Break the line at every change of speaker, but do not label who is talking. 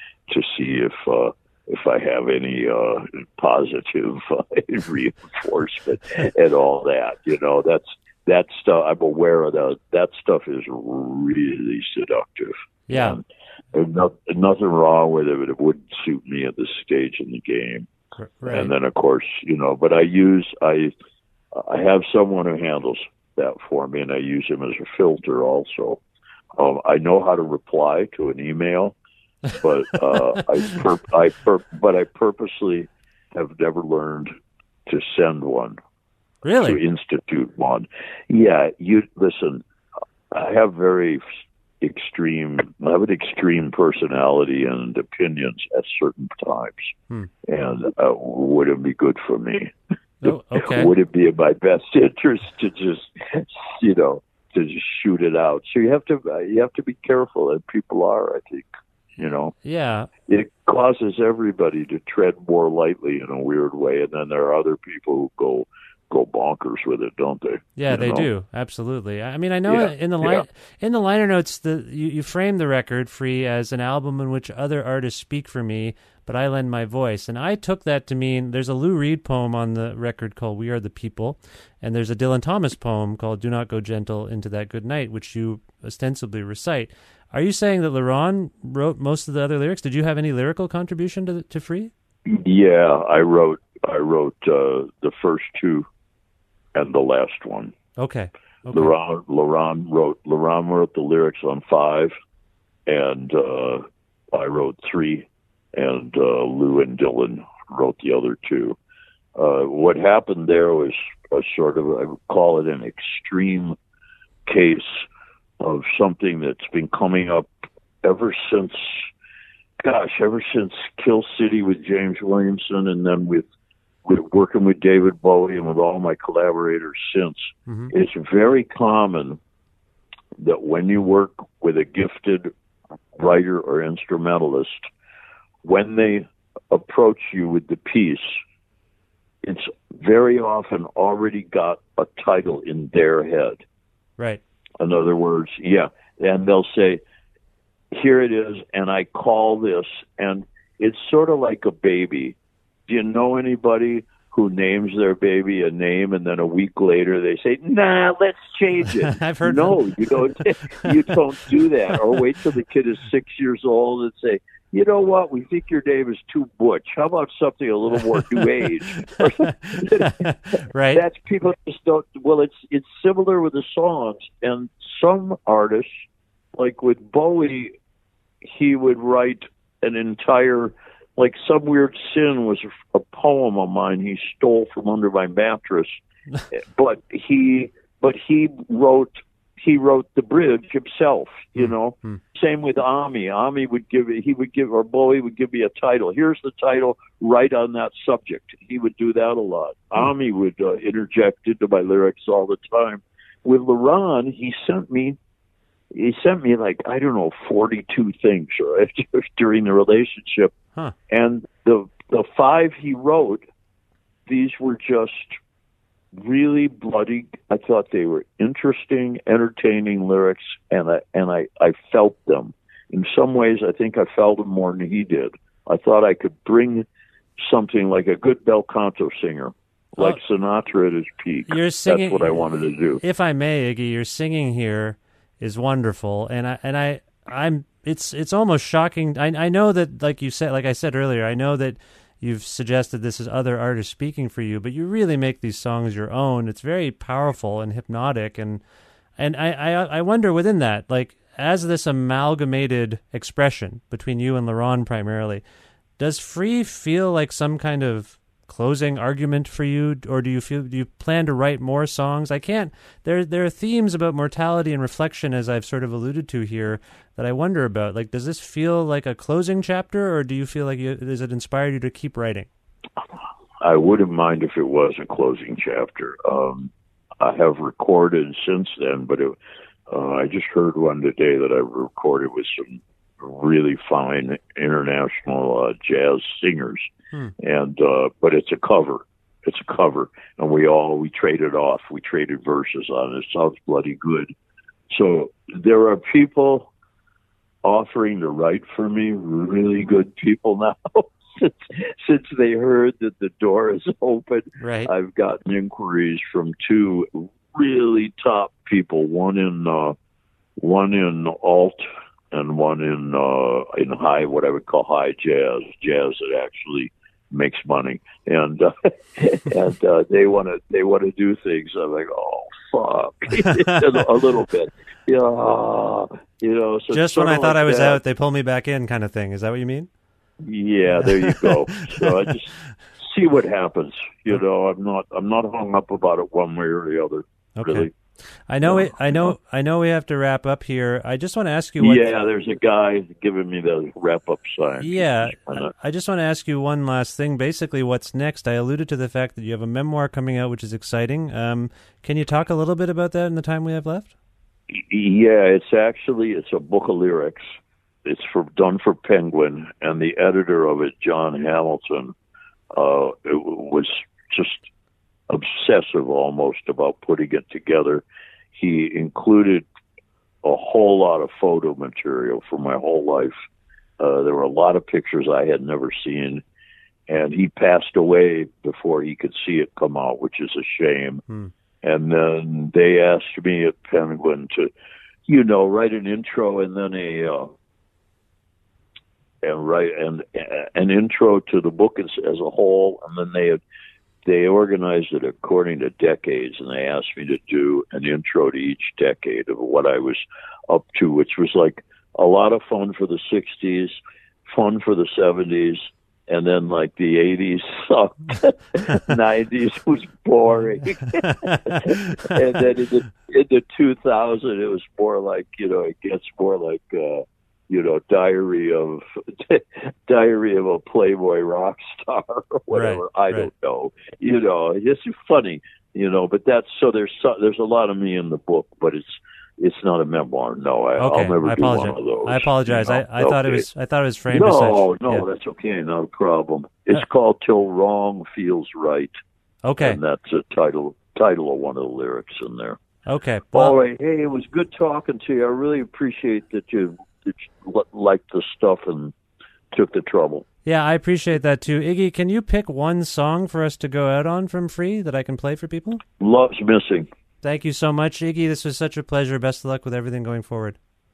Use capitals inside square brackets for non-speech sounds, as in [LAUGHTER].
to see if uh, if I have any uh, positive [LAUGHS] uh, reinforcement and all that. You know, that's that stuff. I'm aware of that. That stuff is really seductive.
Yeah.
And no, nothing wrong with it, but it wouldn't suit me at this stage in the game.
Right.
And then, of course, you know, but I use I I have someone who handles that for me, and I use him as a filter also. Um, I know how to reply to an email, but uh, [LAUGHS] I, pur- I pur- but I purposely have never learned to send one.
Really?
To institute one. Yeah, you listen. I have very extreme. I have an extreme personality and opinions at certain times,
Hmm.
and uh, would it be good for me? [LAUGHS]
Oh, okay.
would it be in my best interest to just, [LAUGHS] you know, to just shoot it out? So you have to uh, you have to be careful, and people are. I think, you know,
Yeah.
it causes everybody to tread more lightly in a weird way, and then there are other people who go go bonkers with it, don't they?
Yeah,
You
they
know?
do. Absolutely. I mean, I know
Yeah,
in the
yeah.
in the liner notes the you, you frame the record free as an album in which other artists speak for me, but I lend my voice. And I took that to mean there's a Lou Reed poem on the record called We Are the People, and there's a Dylan Thomas poem called Do Not Go Gentle into That Good Night, which you ostensibly recite. Are you saying that Leron wrote most of the other lyrics? Did you have any lyrical contribution to to Free?
Yeah, I wrote I wrote uh, the first two and the last one.
Okay. Okay.
Leron Leron wrote Leron wrote the lyrics on five, and uh, I wrote three, and uh, Lou and Dylan wrote the other two. Uh, what happened there was a sort of I would call it an extreme case of something that's been coming up ever since, gosh, ever since Kill City with James Williamson, and then with working with David Bowie and with all my collaborators since.
Mhm.
It's very common that when you work with a gifted writer or instrumentalist, when they approach you with the piece, it's very often already got a title in their head.
Right.
In other words, yeah, and they'll say, "Here it is," and I call this, and it's sort of like a baby. Do you know anybody who names their baby a name, and then a week later they say, "Nah, let's change it"? [LAUGHS]
I've heard
no, you don't. [LAUGHS] you don't do that, or wait till the kid is six years old and say. You know what? We think your name is too butch. How about something a little more new age? [LAUGHS]
right.
That's people just don't. Well, it's it's similar with the songs, and some artists, like with Bowie, he would write an entire, like some weird sin was a poem of mine he stole from under my mattress, [LAUGHS] but he but he wrote he wrote the bridge himself. You hmm. know, hmm. same with Homme. Homme would give he would give or Bowie would give me a title. Here's the title. Write on that subject. He would do that a lot. Hmm. Homme would uh, interject into my lyrics all the time. With Leron, he sent me he sent me like I don't know forty two things right [LAUGHS] during the relationship,
Huh.
and the the five he wrote, these were just really bloody. I thought they were interesting, entertaining lyrics, and I and I I felt them. In some ways, I think I felt them more than he did. I thought I could bring something like a good bel canto singer, like Sinatra at his peak.
You're singing-
That's what I wanted to do.
if I may, Iggy, your singing here is wonderful, and I and I I'm it's it's almost shocking. I I know that like you said, like I said earlier, I know that you've suggested this is other artists speaking for you, but you really make these songs your own. It's very powerful and hypnotic, and and I I I wonder within that, like as this amalgamated expression between you and Leron primarily, does free feel like some kind of closing argument for you or do you feel do you plan to write more songs? I can't there there are themes about mortality and reflection as i've sort of alluded to here that i wonder about. Like does this feel like a closing chapter or do you feel like you, does it inspire you to keep writing?
I wouldn't mind if it was a closing chapter. Um, I have recorded since then, but it, uh, I just heard one today that I recorded with some really fine international uh, jazz singers, and uh, but it's a cover. It's a cover, and we all we traded off. We traded verses on it. It sounds bloody good. So there are people offering to write for me, really good people now. [LAUGHS] since, since they heard that the door is open,
Right.
I've gotten inquiries from two really top people. One in uh, one in alt and one in uh, in high, what I would call high jazz, jazz that actually makes money. And uh, [LAUGHS] and uh, they want to they want to do things. I'm like, oh fuck, [LAUGHS] a little bit. Yeah, you know. So
just when i thought
like
i was
that.
out they pull me back in kind of thing is that what you mean
Yeah, there you go. [LAUGHS] so I just see what happens. You know, I'm not I'm not hung up about it one way or the other.
okay
Really.
I know it. I know. I know we have to wrap up here. I just want to ask you. What,
yeah, there's a guy giving me the wrap up sign.
Yeah, I just want to ask you one last thing. Basically, what's next? I alluded to the fact that you have a memoir coming out, which is exciting. Um, can you talk a little bit about that in the time we have left?
Yeah, it's actually it's a book of lyrics. It's for done for Penguin, and the editor of it, John Hamilton, uh, was just obsessive almost about putting it together. He included a whole lot of photo material for my whole life. Uh, there were a lot of pictures I had never seen, and he passed away before he could see it come out, which is a shame.
Hmm.
And then they asked me at Penguin to, you know, write an intro and then a uh, and write and uh, an intro to the book as, as a whole, and then they had they organized it according to decades, and they asked me to do an intro to each decade of what I was up to, which was like a lot of fun for the '60s, fun for the '70s, and then like the 80s sucked. [LAUGHS] 90s was boring. [LAUGHS] And then in the, in the 2000 it was more like you know it gets more like uh you know diary of [LAUGHS] diary of a playboy rock star [LAUGHS] or whatever
Right,
i
right.
don't know you know it's funny you know but that's so there's so, there's a lot of me in the book but it's it's not a memoir no I,
Okay,
i'll never
I
do one
apologize.
of those
I apologize.
you know?
I, I thought it was. I thought it was framed as
no,
such.
no,
Yeah.
that's okay, no problem. Uh, it's called "Till Wrong Feels Right,"
Okay.
and that's a title title of one of the lyrics in there.
Okay. Well,
All right, hey, it was good talking to you. I really appreciate that you, that you li- liked the stuff and took the trouble.
yeah, I appreciate that too. Iggy, can you pick one song for us to go out on from Free that I can play for people?
Love's missing.
Thank you so much, Iggy. This was such a pleasure. Best of luck with everything going forward.